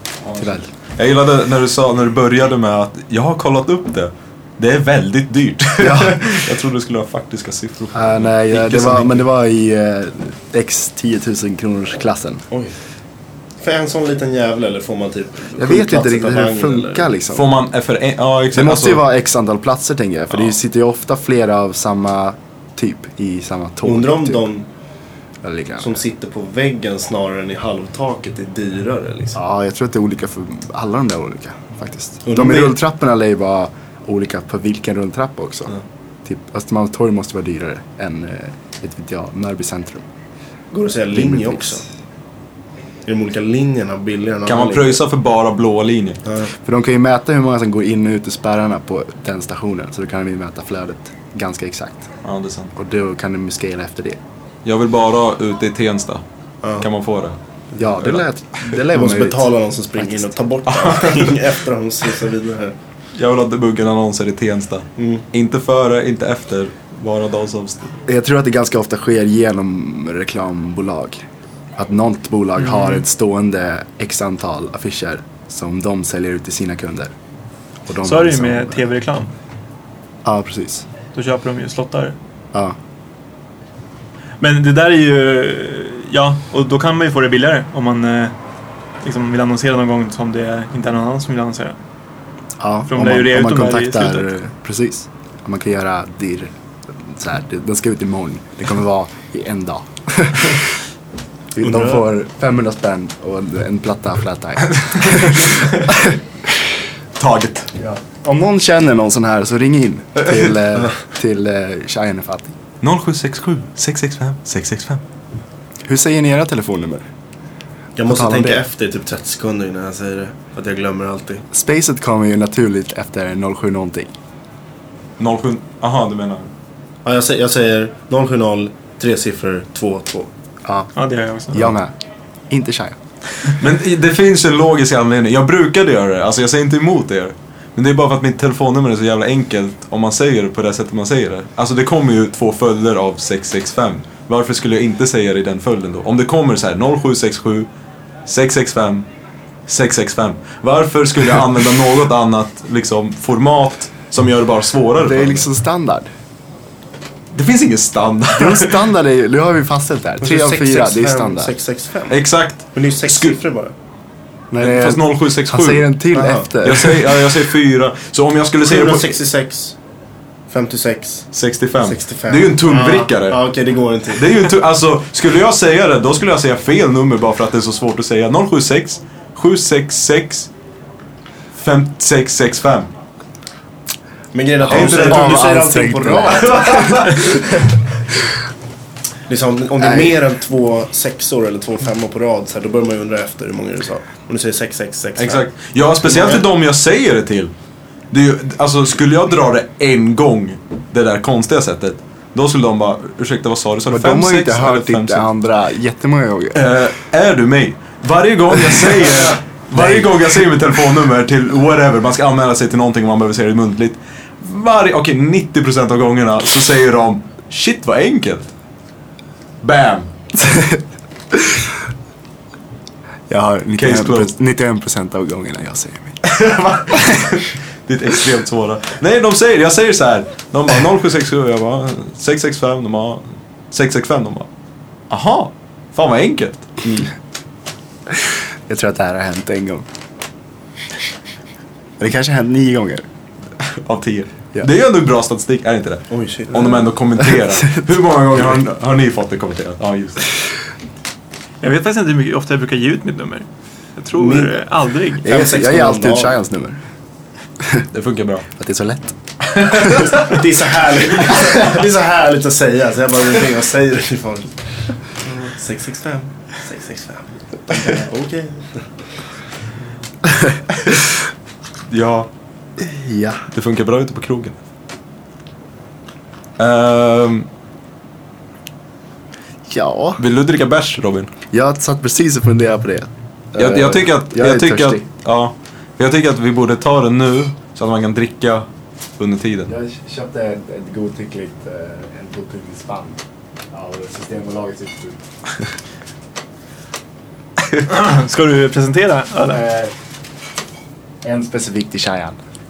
Tyvärr. Jag gillade när du sa, när du började med att jag har kollat upp det. Det är väldigt dyrt. Ja. jag trodde du skulle ha faktiska siffror. Äh, nej, Icke det så var, mycket. men det var i eh, x 10 000 kronors klassen. Oj. För en sån liten jävel eller får man typ Jag sju vet inte platser riktigt per hur det vagn, funkar eller? liksom. Får man, eh, för en, ja exakt. Det måste ju alltså, vara x antal platser tänker jag. För det sitter ju ofta flera av samma typ i samma tåg. Undrar om typ. de Eller lika gärna. Som sitter på väggen snarare än i halvtaket är dyrare. Liksom. Ja, jag tror att det är olika för alla de där olika faktiskt. Undrar De i om det- rulltrapporna lär ju vara olika på vilken rulltrappa också. Typ Östermalmstorg måste vara dyrare än, eh, vet inte jag, Mörby centrum. Går det att säga linje Rimligtvis. också? Är de olika linjerna billigare än Kan man andra linjer? pröjsa för bara blåa linjer? För de kan ju mäta hur många som går in och ut ur spärrarna på den stationen. Så då kan de ju mäta flödet ganska exakt. Ja, det är sant. Och då kan de ju scala efter det. Jag vill bara ut i Tensta. Kan man få det? Ja, det lät, det lät Jag måste möjligt. betala någon som springer in Faktiskt. och tar bort allting efter att de slussar vidare. Jag vill ha debuggen annonser i Tensta. Inte före, inte efter. Bara de som... st- Jag tror att det ganska ofta sker genom reklambolag. Att något bolag Mm. har ett stående x antal affischer som de säljer ut till sina kunder. Och de Så är det ju liksom- med tv-reklam. Ja, precis. Då köper de ju slottar. Ja. Men det där är ju... Ja, och då kan man ju få det billigare om man eh, liksom vill annonsera någon gång som det inte är någon annan som vill annonsera. ja. För de lär ju rea ut de där i slutet. Precis. Om man kan göra dirr. Så här, det- den ska ut imorgon. Det kommer vara i en dag. de Undrar- får 500 spänn och en platta flat iron. Taget. Om någon känner någon sån här så ring in till, eh, till eh, Cheyenne Fatih. 0767 665 665. Hur säger ni era telefonnummer? Jag måste tal om tänka det. efter i typ 30 sekunder innan jag säger det. För att jag glömmer alltid. Spacet kommer ju naturligt efter 07 någonting. 07... Aha, du menar... Ja, jag, säger, jag säger 070 tre siffror 22. Ja, Ja, det gör jag också. jag med. Inte Cheyenne. Men i- det finns en logisk anledning. Jag brukade göra det, alltså jag säger inte emot er. Men det är bara för att mitt telefonnummer är så jävla enkelt om man säger det på det sättet man säger det. Alltså det kommer ju två följder av 665. Varför skulle jag inte säga det i den följden då? Om det kommer så här 0767 665 665. Varför skulle jag använda något annat liksom, format som gör det bara svårare? Det för är mig? liksom standard. det finns ingen standard. Men standard är ju, nu har vi fastställt det här. 3 av 4, det är standard. 665. Exakt. Men det är ju sex Sku- siffror bara. Nej, det är- Fast 0767. Eh, han säger en till Ja. efter. Jag säger, ja, jag säger fyra. Så om jag skulle säga det på 766, 56, 65. 65. Det är ju en tumvrickare. Ja, ja okej det går inte. Det är ju inte, alltså, skulle jag säga det, då skulle jag säga fel nummer bara för att det är så svårt att säga. 076 766 5665. Men grejen är Ja, att du inte säger, bara du säger ansträngt allting på bra. rad. Liksom, om det är Nej. mer än två sexor eller två femmor på rad så här, då börjar man ju undra efter hur många du sa. Om du säger 666. Exakt. Ja, speciellt till dem jag säger det till. Det är ju, alltså, skulle jag dra det en gång, det där konstiga sättet, då skulle de bara, ursäkta vad sa du? Sa du Men de har ju 56 inte eller hört ditt 56? andra jättemånga gånger. Eh, är du mig? Varje gång jag säger Varje gång jag säger mitt telefonnummer till whatever, man ska anmäla sig till någonting och man behöver säga det muntligt. Varje, okej 90% av gångerna så säger de shit vad enkelt. Bam! Jag har Case closed. 91 procent av gångerna jag säger mitt. Det är extremt svåra. Nej de säger, jag säger så här. De bara 0767, jag bara 665, de bara 665, de bara aha, fan vad enkelt. Jag tror att det här har hänt en gång. Det kanske har hänt nio gånger. Av 10. Ja. Det är ju ändå bra statistik, är det inte det? Oj, shit. Om de ändå kommenterar. Hur många gånger har, har ni fått det kommenterat? Ja, just det. Jag vet faktiskt inte hur mycket, ofta jag brukar ge ut mitt nummer. Jag tror Min- aldrig. Jag, Fem, sex jag ger gånger alltid om ut dagen. Cheyennes nummer. Det funkar bra. För att det är så lätt. Det är så härligt. Det är så härligt att säga. Så jag bara går omkring och säger det till folk. Mm. 665, 665. Okej. Ja, Ja. det funkar bra ute på krogen. Ehm, Ja. vill du dricka bärs Robin? Jag satt precis och funderade på det. Jag, jag tycker att... Eh, Jag är tycker att, törstig. ja, jag tycker att vi borde ta den nu så att man kan dricka under tiden. Jag köpte ett, ett godtyckligt, eh, en godtycklig spann av Systembolagets utbud. Ska du presentera? Eller? Eh, en specifik till Cheyenne.